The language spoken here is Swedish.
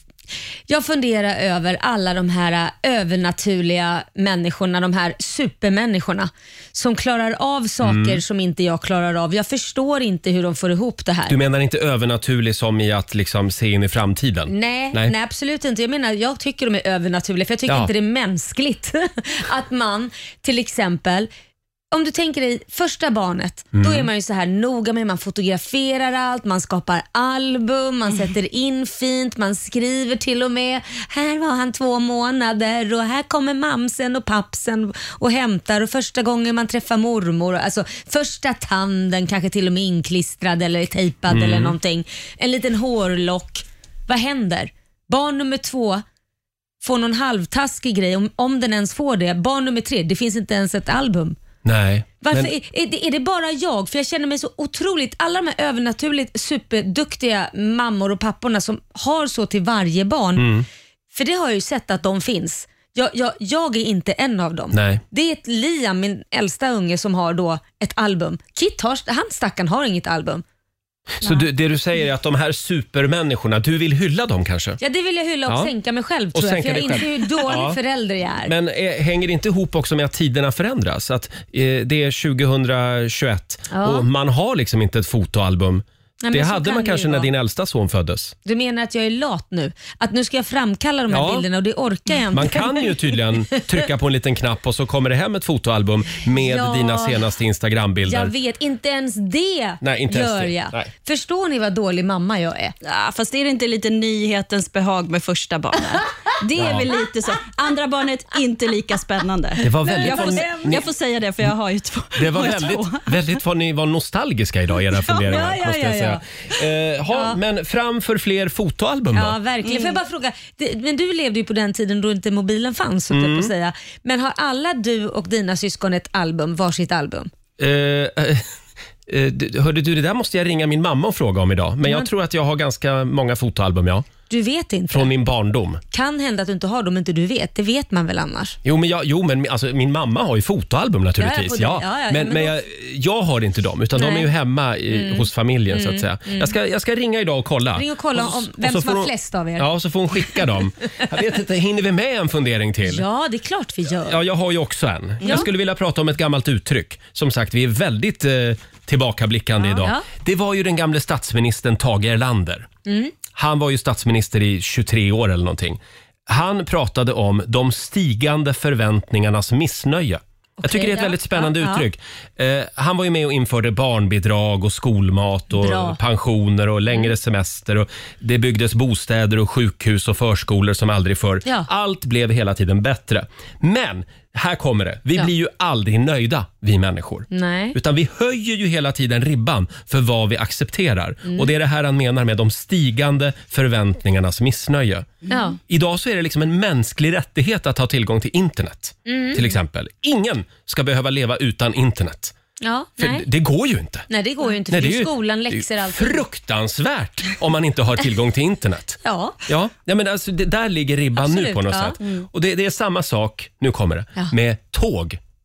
Jag funderar över alla de här ä, övernaturliga människorna, de här supermänniskorna som klarar av saker Mm. som inte jag klarar av. Jag förstår inte hur de får ihop det här. Du menar inte övernaturlig som i att liksom se in i framtiden? Nej, Nej. nej. absolut inte. Jag menar, jag tycker de är övernaturliga för jag tycker Ja. inte det är mänskligt att man till exempel om du tänker dig första barnet, då är man ju så här noga med man fotograferar allt, man skapar album, man sätter in fint, man skriver till och med. Här var han två månader och här kommer mamsen och pappsen och hämtar och första gången man träffar mormor, alltså första tanden kanske till och med inklistrad eller tejpad eller någonting. En liten hårlock. Vad händer? Barn nummer två får någon halvtaskig grej, om, om den ens får det. Barn nummer tre, det finns inte ens ett album. Nej. Varför Men, är, är, det, är det bara jag? För jag känner mig så otroligt, alla de här övernaturligt superduktiga mammor och papporna som har så till varje barn. Mm. För det har jag ju sett att de finns. Jag, jag, jag är inte en av dem. Nej. Det är ett Liam, min äldsta unge, som har då ett album. Kit, har, han stackaren, har inget album. så du, det du säger är att de här supermänniskorna, du vill hylla dem kanske? Ja, det vill jag hylla och Ja. sänka mig själv Och tror jag, sänka för jag dig inser själv. hur dålig Ja. förälder jag är. Men eh, hänger det inte ihop också med att tiderna förändras? Att eh, det är 2021 Ja. och man har liksom inte ett fotoalbum. men det så hade kan man det ju kanske när vara. din äldsta son föddes. Du menar att jag är lat nu? Att nu ska jag framkalla de här Ja. bilderna och det orkar jag inte. Man kan ju tydligen trycka på en liten knapp och så kommer det hem ett fotoalbum med Ja. dina senaste Jag Instagrambilder. vet, inte ens det Nej, inte ens gör det. jag. Nej. Förstår ni vad dålig mamma jag är? Ja, fast är det inte lite nyhetens behag med första barnet? Det är Ja. väl lite så. Andra barnet, inte lika spännande. Det var väldigt jag, får, vad- sä- jag får säga det, för jag har ju två. Det var har ju väldigt, två. väldigt vad ni var nostalgiska idag i era funderingar. ja, ja, måste jag ja, säga. Eh, ha, Men fram för fler fotoalbum Ja, då? verkligen. Får jag bara fråga, det, men du levde ju på den tiden då inte mobilen fanns, höll jag Mm. på att säga. Men har alla du och dina syskon ett album, varsitt album? Eh, eh, eh, d- hörde du, det där måste jag ringa min mamma och fråga om idag. Men Mm. jag tror att jag har ganska många fotoalbum ja, Du vet inte. från min barndom. Kan hända att du inte har dem, men inte du vet. Det vet man väl annars? Jo, men, jag, jo, men mi- alltså, min mamma har ju fotoalbum naturligtvis. Ja, Ja, ja, på det. Ja, ja, men men men då- jag, jag har inte dem, utan de Nej. Mm. är ju hemma i, hos familjen. så att säga. Jag, ska, jag ska ringa idag och kolla. Ring och kolla så- om vem så som får har hon- flest av er. Ja, och så får hon skicka dem. Jag vet inte, hinner vi med en fundering till? Ja, det är klart vi gör. Ja, jag har ju också en. Jag skulle vilja prata om ett gammalt uttryck. Som sagt, vi är väldigt eh, tillbakablickande idag. Ja. Det var ju den gamle statsministern Tage Erlander. Mm. Han var ju statsminister i 23 år eller någonting. Han pratade om de stigande förväntningarnas missnöje. jag tycker det är ett ja. väldigt spännande Ja, ja. uttryck. Eh, han var ju med och införde barnbidrag och skolmat och Bra. pensioner och längre semester. Och det byggdes bostäder och sjukhus och förskolor som aldrig förr. Ja. Allt blev hela tiden bättre. Men här kommer det. Vi Ja. blir ju aldrig nöjda, vi människor. Nej. Utan vi höjer ju hela tiden ribban för vad vi accepterar. Mm. Och Det är det här han menar med de stigande förväntningarnas missnöje. Ja. Idag så är det liksom en mänsklig rättighet att ha tillgång till internet. Mm. Till exempel. Ingen ska behöva leva utan internet. Ja, För nej. det går ju inte. Nej, det går ju inte. För Nej, det är ju- skolan, det är ju läxor, allt. Fruktansvärt om man inte har tillgång till internet. Ja. Ja, ja men alltså, det, där ligger ribban nu Absolut, på något ja. Mm. sätt. Och det, det är samma sak, nu kommer det, Ja. med tåg